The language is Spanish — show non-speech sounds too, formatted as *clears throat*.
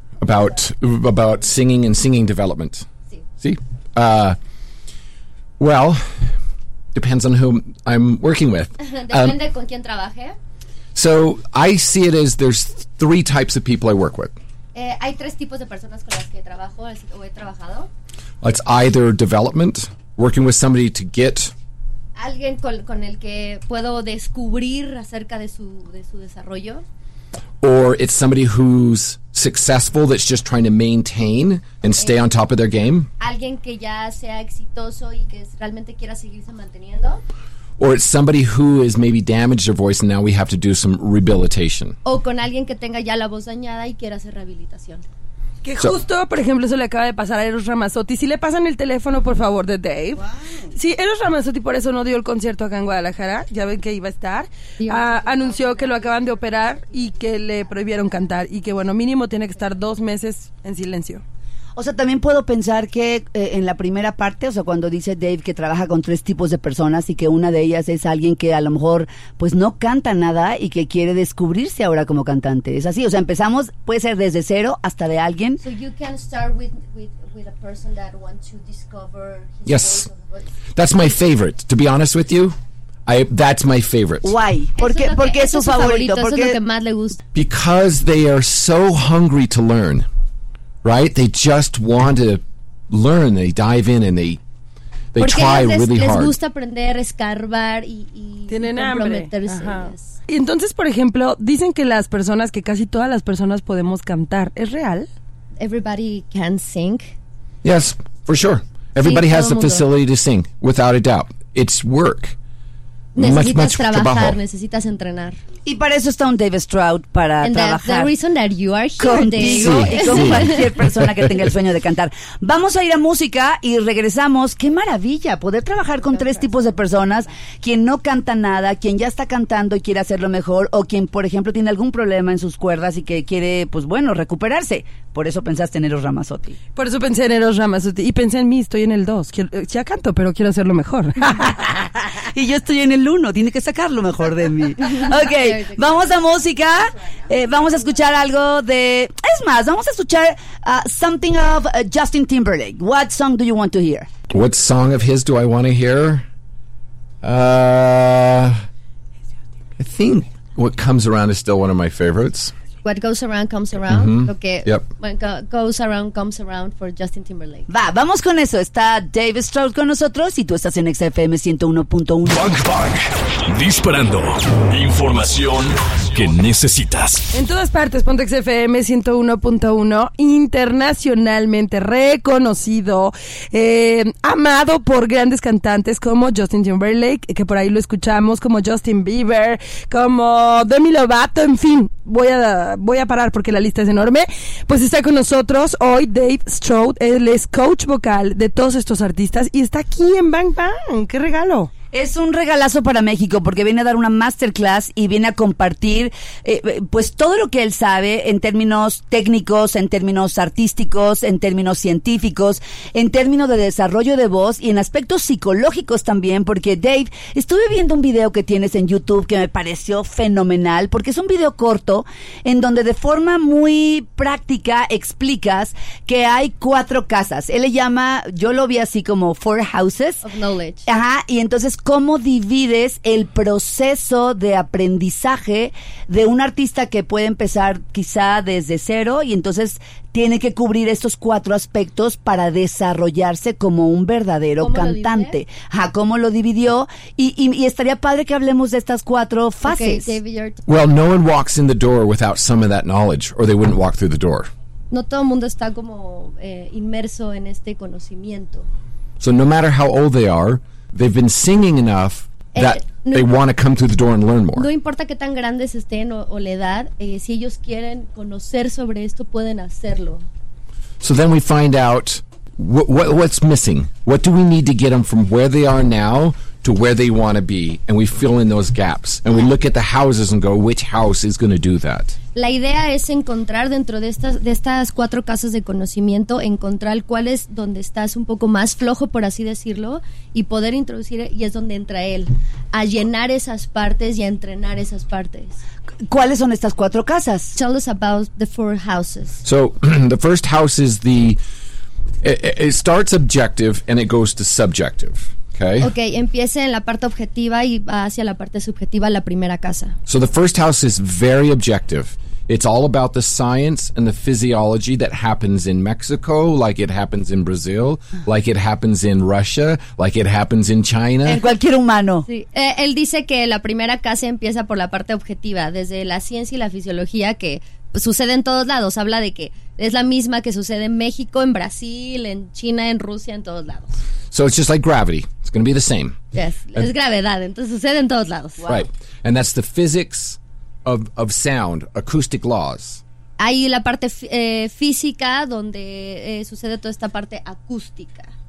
About about singing and singing development. Sí. See? Uh, well, depends on whom I'm working with. *laughs* *laughs* Um, Ah. Depende con quién trabaje. So I see it as there's three types of people I work with. Eh, hay tres tipos de personas con las que trabajo es- o he trabajado. It's either development, working with somebody to get Alguien con, con el que puedo descubrir acerca de su, de su desarrollo. or it's somebody who's successful that's just trying to maintain and stay on top of their game. Alguien que ya sea exitoso y que es- realmente quiera seguirse manteniendo. or it's somebody who has maybe damaged their voice and now we have to do some rehabilitation. O con alguien que tenga ya la voz dañada y quiera hacer rehabilitación. Que So- justo, por ejemplo, eso le acaba de pasar a Eros Ramazzotti. Si le pasan el teléfono, por favor, de Dave. Sí, Eros Ramazzotti por eso no dio el concierto acá en Guadalajara. Ya ven que iba a estar. Ah, anunció que lo acaban de operar y que le prohibieron cantar. Y que, bueno, mínimo tiene que estar dos meses en silencio. O sea, también puedo pensar que eh, en la primera parte, o sea, cuando dice Dave que trabaja con tres tipos de personas y que una de ellas es alguien que a lo mejor pues no canta nada y que quiere descubrirse ahora como cantante. Es así, o sea, empezamos, puede ser desde cero hasta de alguien. So you can start with, with, with a person that wants to discover his Yes. voice or her voice. That's my favorite, to be honest with you. I that's my favorite. Guay, porque, Eso lo que- porque es eso su favorito. eso es lo que porque más le gusta. Because they are so hungry to learn. Right? They just want to learn. They dive in and they they Porque try a ellos les, really les hard. gusta aprender, escarbar y, y Tienen y hambre. comprometerse. Ajá. Yes. Y entonces, por ejemplo, dicen que las personas, que casi todas las personas podemos cantar. ¿Es real? Everybody can sing. Yes, for sure. Everybody todo has the mundo. facility to sing, without a doubt. It's work. Necesitas trabajar, trabajo. necesitas entrenar. y para eso está un Dave Stroud, para And that- the trabajar. reason that you are here contigo Dave, y is- con Sí. cualquier persona que tenga el sueño de cantar. Vamos a ir a música y regresamos. Qué maravilla poder trabajar con tres tipos de personas, quien no canta nada, quien ya está cantando y quiere hacerlo mejor o quien, por ejemplo, tiene algún problema en sus cuerdas y que quiere, pues bueno, recuperarse. Por eso pensaste en Eros Ramazzotti. Por eso pensé en Eros Ramazzotti. Y pensé en mí, estoy en el 2. Ya canto, pero quiero hacerlo mejor. *laughs* *laughs* Y yo estoy en el uno, tiene que sacar lo mejor de mí. Ok, vamos a música. Eh, vamos a escuchar algo de... Es más, vamos a escuchar uh, something of uh, Justin Timberlake. What song do you want to hear? What song of his do I want to hear? Uh, I think What comes around is still one of my favorites. *laughs* What goes around comes around. Lo que Mm-hmm. Yep. what go- goes around comes around for Justin Timberlake. Va, vamos con eso. Está Dave Stroud con nosotros y tú estás en XFM 101.1. Bang Bang. Disparando información que necesitas. En todas partes, Pontex FM 101.1, internacionalmente reconocido, eh, amado por grandes cantantes como Justin Timberlake, que por ahí lo escuchamos, como Justin Bieber, como Demi Lovato, en fin, voy a, voy a parar porque la lista es enorme. Pues está con nosotros hoy Dave Stroud, él es coach vocal de todos estos artistas y está aquí en Bang Bang, qué regalo. Es un regalazo para México porque viene a dar una masterclass y viene a compartir eh, eh, pues todo lo que él sabe en términos técnicos, en términos artísticos, en términos científicos, en términos de desarrollo de voz y en aspectos psicológicos también porque Dave, estuve viendo un video que tienes en YouTube que me pareció fenomenal porque es un video corto en donde de forma muy práctica explicas que hay cuatro casas. Él le llama, yo lo vi así como four houses. Of knowledge. Ajá, y entonces, ¿cómo divides el proceso de aprendizaje de un artista que puede empezar quizá desde cero y entonces tiene que cubrir estos cuatro aspectos para desarrollarse como un verdadero ¿Cómo lo cantante? Ajá, ¿cómo lo dividió? Y, y- y estaría padre que hablemos de estas cuatro Okay, fases. David, you're- Well, no one walks in the door without some of that knowledge, or they wouldn't walk through the door. no todo el mundo está como eh, inmerso en este conocimiento. So no matter how old they are, they've been singing enough Eh, that no they importa. want to come through the door and learn No more. importa qué tan grandes estén o, o la edad, eh, si ellos quieren conocer sobre esto, pueden hacerlo. So then we find out wh- wh- what's missing. What do we need to get them from where they are now to where they want to be? And we fill in those gaps. And we look at the houses and go, which house is going to do that? La idea es encontrar dentro de estas, de estas cuatro casas de conocimiento, encontrar cuál es donde estás un poco más flojo, por así decirlo, y poder introducir, y es donde entra él, a llenar esas partes y a entrenar esas partes. ¿Cuáles son estas cuatro casas? Tell us about the four houses. So *clears throat* the first house is the. It, it- it starts objective and it goes to subjective. Okay. Ok, empiece en la parte objetiva y va hacia la parte subjetiva, la primera casa. So the first house is very objective. It's all about the science and the physiology that happens in Mexico, like it happens in Brazil, like it happens in Russia, like it happens in En China. cualquier humano. Sí, eh, él dice que la primera casa empieza por la parte objetiva, desde la ciencia y la fisiología que pues, sucede en todos lados. Habla de que es la misma que sucede en México, en Brasil, en China, en Rusia, en todos lados. So it's just like gravity. It's going to be the same. Es, es gravedad, entonces sucede en todos lados. Right. And that's the physics of, of sound, acoustic laws. Hay la parte fi- eh, física donde eh, sucede toda esta parte acústica.